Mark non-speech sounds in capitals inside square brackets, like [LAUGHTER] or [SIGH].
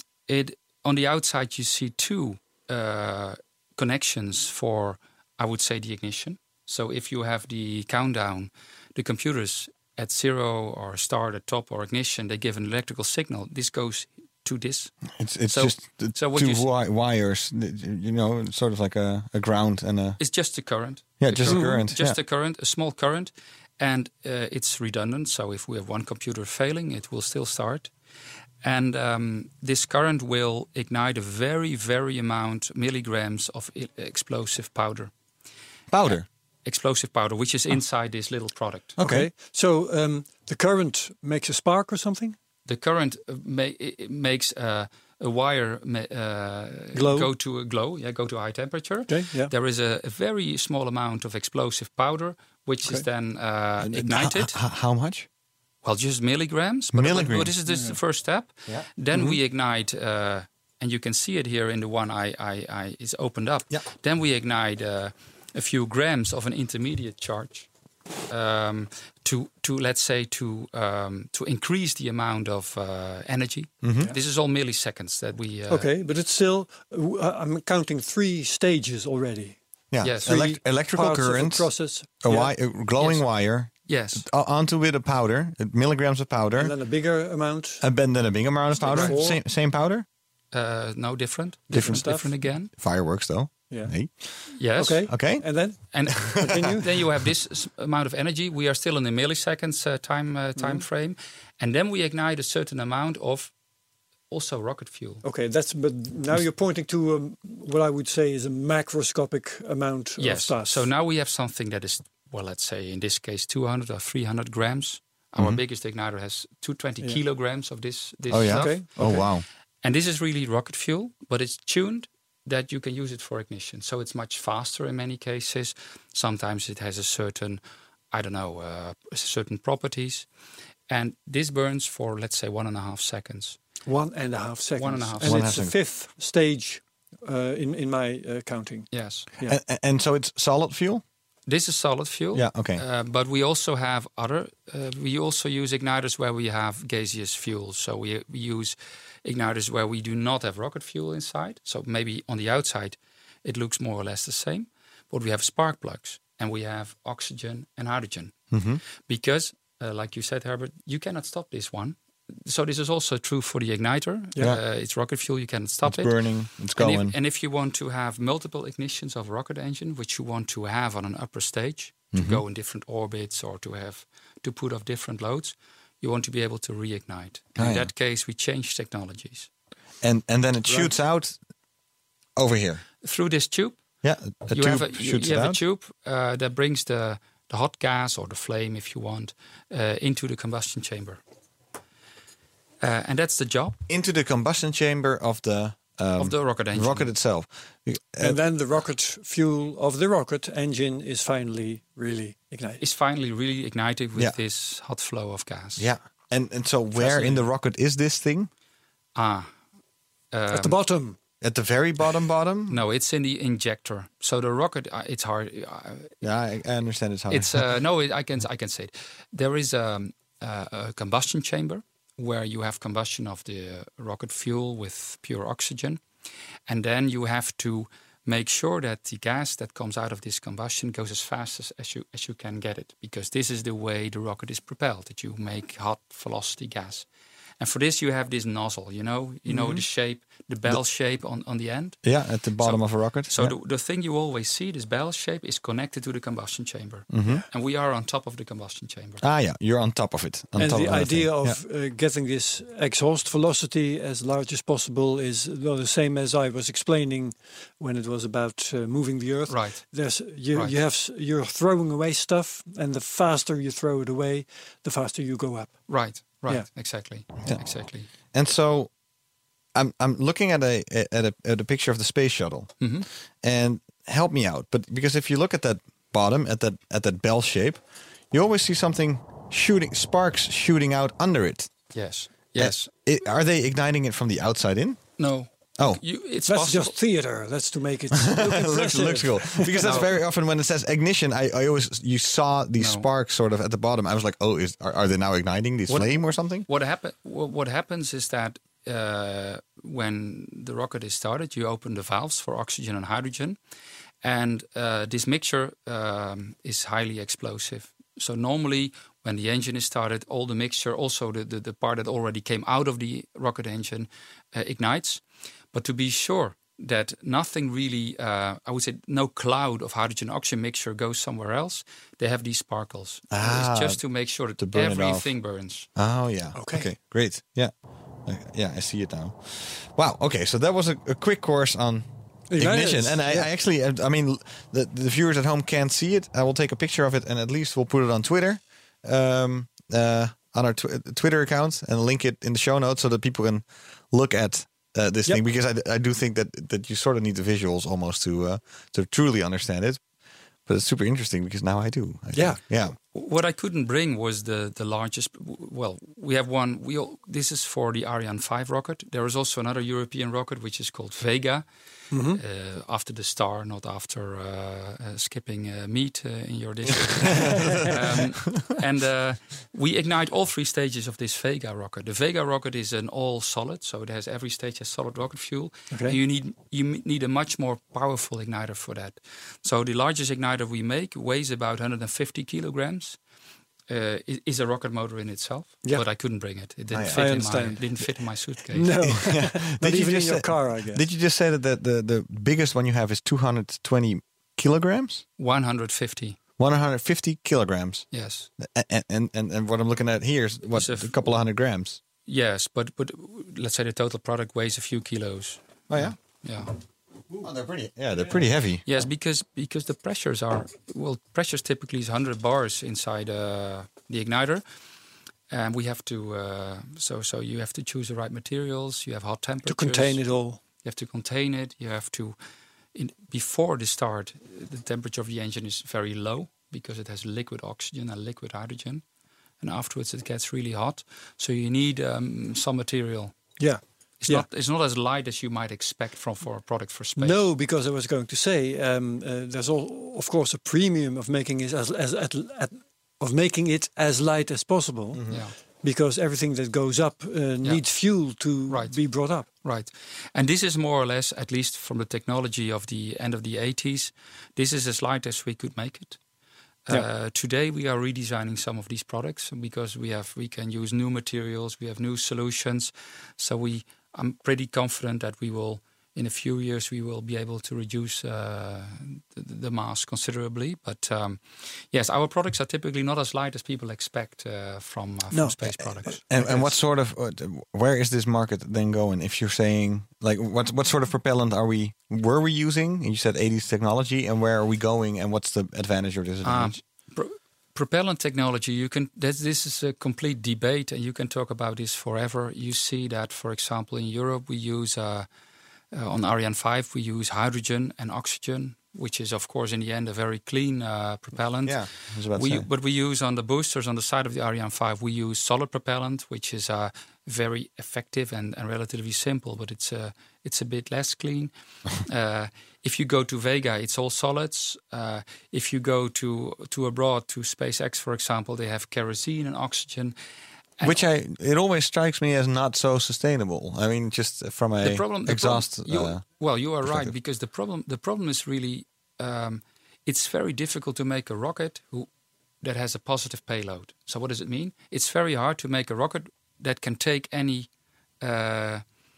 it on the outside you see two uh, connections for, I would say, the ignition. So if you have the countdown, the computers at zero or start at top or ignition, they give an electrical signal. This goes to this it's it's so- just the so what two you s- wi- wires, you know, sort of like a, a ground and a It's just the current. Yeah, just the current, Just yeah. the current, a small current, and uh, it's redundant. So if we have one computer failing, it will still start. And um, this current will ignite a very, very amount milligrams of i- explosive powder. powder. Explosive powder, which is inside this little product. Ah. Okay. So um, the current makes a spark or something. The current uh, ma- i- i- makes uh, a wire ma- uh, Glow. go to a glow, yeah, go to a high temperature. Okay, yeah. There is a, a very small amount of explosive powder, which is then uh, And- and ho- [LAUGHS] ignited. ho- how much? well, just milligrams. But, but- Milligrams. but this is this is the first step. Then we ignite, uh, and you can see it here in the one I, I, I is opened up. Yeah. Then we ignite uh, a few grams of an intermediate charge um, to to let's say to um, to increase the amount of uh, energy. This is all milliseconds that we. Uh, okay, but it's still w- I- I'm counting three stages already. Yeah, Yes. elec- Three electrical parts of a current, a, process, yeah, wi- a glowing Yes. wire Yes. o- onto with a powder, uh, milligrams of powder, and then a bigger amount. and then, then a big amount of powder, Right. same, same powder, Uh, no different. Different stuff. Different again. fireworks though. Yeah. Hey. Yes. Okay. Okay. And then And [LAUGHS] Continue. then you have this s- amount of energy. We are still in the Mm-hmm. milliseconds uh, time uh, time frame, and then we ignite a certain amount of also rocket fuel. Okay, that's but now you're pointing to um, what I would say is a macroscopic amount of Yes. stuff. So now we have something that is, well, let's say in this case, 200 or 300 grams. Our biggest igniter has 220 kilograms of this this Mm-hmm. Oh yeah. stuff, Oh wow. and this is really rocket fuel, but it's tuned that you can use it for ignition. So it's much faster in many cases. Sometimes it has a certain, I don't know, uh, certain properties, and this burns for let's say one and a half seconds. one and a half seconds. One and a half And One it's half the fifth stage uh, in in my uh, counting. Yes. Yeah. And, and so it's solid fuel. This is solid fuel. Yeah, okay. Uh, but we also have other. Uh, we also use igniters where we have gaseous fuel. So we, we use igniters where we do not have rocket fuel inside. So maybe on the outside, it looks more or less the same, but we have spark plugs and we have oxygen and hydrogen Mm-hmm. because, uh, like you said, Herbert, you cannot stop this one. So this is also true for the igniter. Yeah. Uh, it's rocket fuel. You cannot stop It's it. burning. It's And if- going. And if you want to have multiple ignitions of rocket engine, which you want to have on an upper stage to Mm-hmm. go in different orbits or to have to put off different loads, you want to be able to reignite. Ah, in yeah. that case, we change technologies and and then it shoots out over here. through this tube. Yeah, a you tube have a, you, shoots you it have a out. tube uh, that brings the the hot gas or the flame, if you want, uh, into the combustion chamber. Uh, and that's the job into the combustion chamber of the um, of the rocket engine. rocket itself. You- uh, and then the rocket fuel of the rocket engine is finally really ignited. is finally really ignited with Yeah. this hot flow of gas. yeah, and and so where in the rocket is this thing? Ah. At the bottom. At the very bottom, [LAUGHS] bottom. No, it's in the injector. So the rocket, uh, it's hard. uh, Yeah, I, I understand it's hard. It's uh, no, I can I can say it. There is um, a, a combustion chamber where you have combustion of the uh, rocket fuel with pure oxygen, and then you have to make sure that the gas that comes out of this combustion goes as fast as, as you as you can get it, because this is the way the rocket is propelled. That you make hot velocity gas. And for this, you have this nozzle, you know, you know the shape, the bell shape on, on the end. yeah, at the bottom So- of a rocket. So yeah. the, the thing you always see, this bell shape, is connected to the combustion chamber, Mm-hmm. and we are on top of the combustion chamber. ah, yeah, you're on top of it. On and top the of that idea thing. of uh, getting this exhaust velocity as large as possible is well, the same as I was explaining when it was about uh, moving the Earth. Right. There's you, Right. you have s- you're throwing away stuff, and the faster you throw it away, the faster you go up. Right, right, Yeah. exactly, exactly. yeah. and so. I'm I'm looking at a at a at a picture of the space shuttle, Mm-hmm. and help me out. But because if you look at that bottom at that at that bell shape, you always see something shooting sparks shooting out under it. Yes, yes. Uh, i- are they igniting it from the outside in? no. Oh. you, it's That's possible. just theater. That's to make it look looks, impressive. looks cool [LAUGHS] because that's very often when it says ignition. I, I always you saw these No. sparks sort of at the bottom. I was like, oh, is are, are they now igniting these What- flame or something? What happen? wha- What happens is that uh, when the rocket is started, you open the valves for oxygen and hydrogen, and uh, this mixture um, is highly explosive. So normally, when the engine is started, all the mixture, also the the, the part that already came out of the rocket engine, uh, ignites. But to be sure that nothing really, uh, I would say, no cloud of hydrogen oxygen mixture goes somewhere else, they have these sparkles. Ah, it's just to make sure that to burn it off. everything burns. Oh yeah. Okay. Great. Yeah. Okay, Yeah, I see it now. Wow. Okay, so that was a, a quick course on Igniters, ignition, and I, I actually, uh, I, I mean, the, the viewers at home can't see it. I will take a picture of it, and at least we'll put it on Twitter, um, uh, on our tw- Twitter account, and link it in the show notes so that people can look at uh, this Yep. thing because I, I do think that that you sort of need the visuals almost to uh, to truly understand it. But it's super interesting because now I do. I Yeah. think. Yeah. What I couldn't bring was the the largest. Well, we have one. We all, this is for the Ariane 5 rocket. There is also another European rocket which is called Vega, Hmm? uh, after the star, not after uh, uh, skipping uh, meat uh, in your [LAUGHS] dish. um, and uh, we ignite all three stages of this Vega rocket. The Vega rocket is an all solid, so it has every stage has solid rocket fuel. Okay. And you need you m- need a much more powerful igniter for that. So the largest igniter we make weighs about 150 kilograms. Uh, i- is a rocket motor in itself, Yeah. but I couldn't bring it. It didn't yeah. fit I in my understand. didn't fit in my suitcase. [LAUGHS] No, [LAUGHS] not Did you even in just your say- car, I guess. Did you just say that the, the, the biggest one you have is 220 kilograms? 150. 150 kilograms. Yes, A- And, and, and what I'm looking at here is what, It's a f- a couple of hundred grams. Yes, but but let's say the total product weighs a few kilos. Oh yeah. Yeah. Oh, they're pretty. Yeah, they're pretty heavy. Yes, because because the pressures are well, pressures typically is 100 bars inside uh, the igniter, and we have to uh, so so you have to choose the right materials. You have hot temperatures to contain it all. You have to contain it. You have to in, before the start, the temperature of the engine is very low because it has liquid oxygen and liquid hydrogen, and afterwards it gets really hot. So you need um, some material. Yeah. It's yeah. not it's not as light as you might expect from for a product for space. No, because I was going to say um, uh, there's all, of course, a premium of making it as, as at, at, of making it as light as possible, Yeah. because everything that goes up uh, needs fuel to Right. be brought up. Right. And this is more or less, at least from the technology of the end of the 80s, this is as light as we could make it. Uh, today we are redesigning some of these products because we have we can use new materials, we have new solutions. So we, I'm pretty confident that we will, in a few years, we will be able to reduce uh, the, the mass considerably. But um, yes, our products are typically not as light as people expect uh, from, uh, from No. space products. And, and what sort of what- where is this market then going? If you're saying like what what sort of propellant are we were we using? And you said 80s technology, and where are we going? And what's the advantage or Ah, disadvantage? pro- propellant technology you can this, this is a complete debate and you can talk about this forever you see that for example in europe we use uh, uh, on ariane 5 we use hydrogen and oxygen which is of course in the end a very clean uh, propellant Yeah, I was about to we, say. but we use on the boosters on the side of the ariane 5 we use solid propellant which is uh, very effective and, and relatively simple but it's uh, it's a bit less clean uh, if you go to Vega, it's all solids. Uh, if you go to to abroad to SpaceX, for example, they have kerosene and oxygen. And Which I it always strikes me as not so sustainable. I mean, just from a the problem the exhaust. problem- you- uh, well, you are right perspective. because the problem the problem is really um, it's very difficult to make a rocket who that has a positive payload. So what does it mean? It's very hard to make a rocket that can take any. Uh,